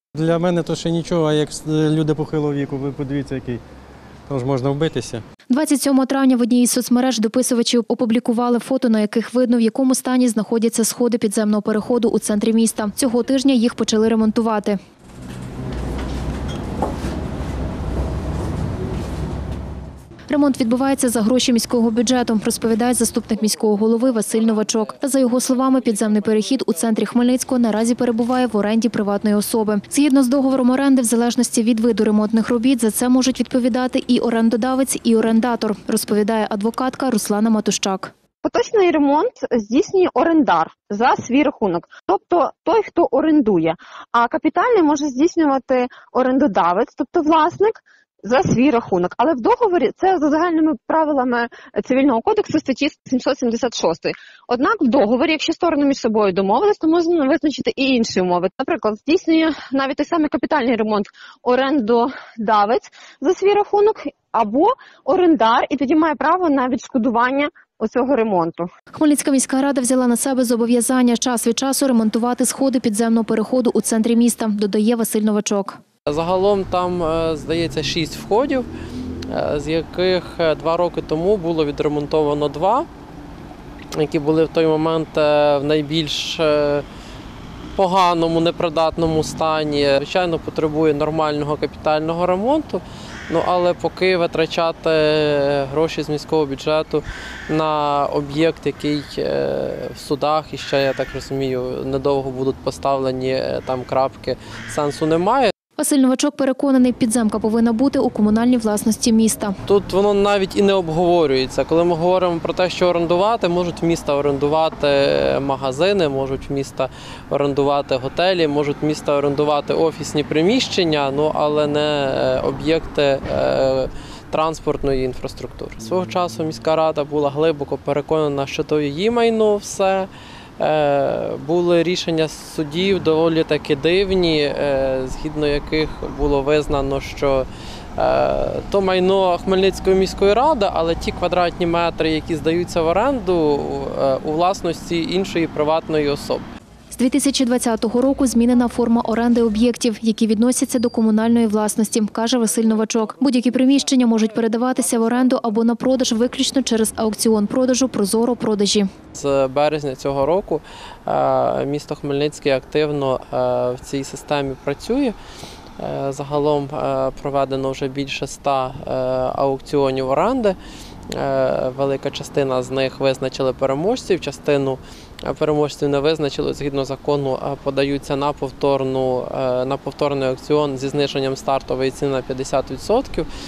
Для мене то ще нічого, а як люди похилого віку, ви подивіться, який. Тож можна вбитися. 27 травня в одній із соцмереж дописувачі опублікували фото, на яких видно, в якому стані знаходяться сходи підземного переходу у центрі міста. Цього тижня їх почали ремонтувати. Ремонт відбувається за гроші міського бюджету, розповідає заступник міського голови Василь Новачок. Та за його словами, підземний перехід у центрі Хмельницького наразі перебуває в оренді приватної особи. Згідно з договором оренди, в залежності від виду ремонтних робіт, за це можуть відповідати і орендодавець, і орендатор, розповідає адвокатка Руслана Матущак. Поточний ремонт здійснює орендар за свій рахунок, тобто той, хто орендує. А капітальний може здійснювати орендодавець, тобто власник. За свій рахунок, але в договорі це за загальними правилами цивільного кодексу статті 776. Однак в договорі, якщо сторони між собою домовились, то можна визначити і інші умови. Наприклад, здійснює навіть той самий капітальний ремонт орендодавець за свій рахунок або орендар, і тоді має право на відшкодування оцього ремонту. Хмельницька міська рада взяла на себе зобов'язання час від часу ремонтувати сходи підземного переходу у центрі міста, додає Василь Новачок. Загалом там, е, здається, шість входів, е, з яких е, два роки тому було відремонтовано два, які були в той момент в найбільш поганому, непридатному стані. Звичайно, потребує нормального капітального ремонту. Ну, але поки витрачати гроші з міського бюджету на об'єкт, який в судах і ще, я так розумію, недовго будуть поставлені там крапки, сенсу немає. Василь Новачок переконаний, підземка повинна бути у комунальній власності міста. Тут воно навіть і не обговорюється. Коли ми говоримо про те, що орендувати, можуть міста орендувати магазини, можуть міста орендувати готелі, можуть міста орендувати офісні приміщення, ну але не е, об'єкти. е, Транспортної інфраструктури свого часу міська рада була глибоко переконана, що то її майно все. Е, Були рішення судів доволі таки дивні, е, згідно яких було визнано, що е, то майно Хмельницької міської ради, але ті квадратні метри, які здаються в оренду у власності іншої приватної особи. З 2020 року змінена форма оренди об'єктів, які відносяться до комунальної власності, каже Василь Новачок. Будь-які приміщення можуть передаватися в оренду або на продаж виключно через аукціон продажу Прозоро продажі. З березня цього року е, місто Хмельницький активно е, в цій системі працює. Е, Загалом проведено вже більше ста аукціонів оренди. Е, Велика частина з них визначили переможців, частину е, переможців не визначили. Згідно закону, подаються на повторну е, на повторний аукціон зі зниженням стартової ціни на 50%.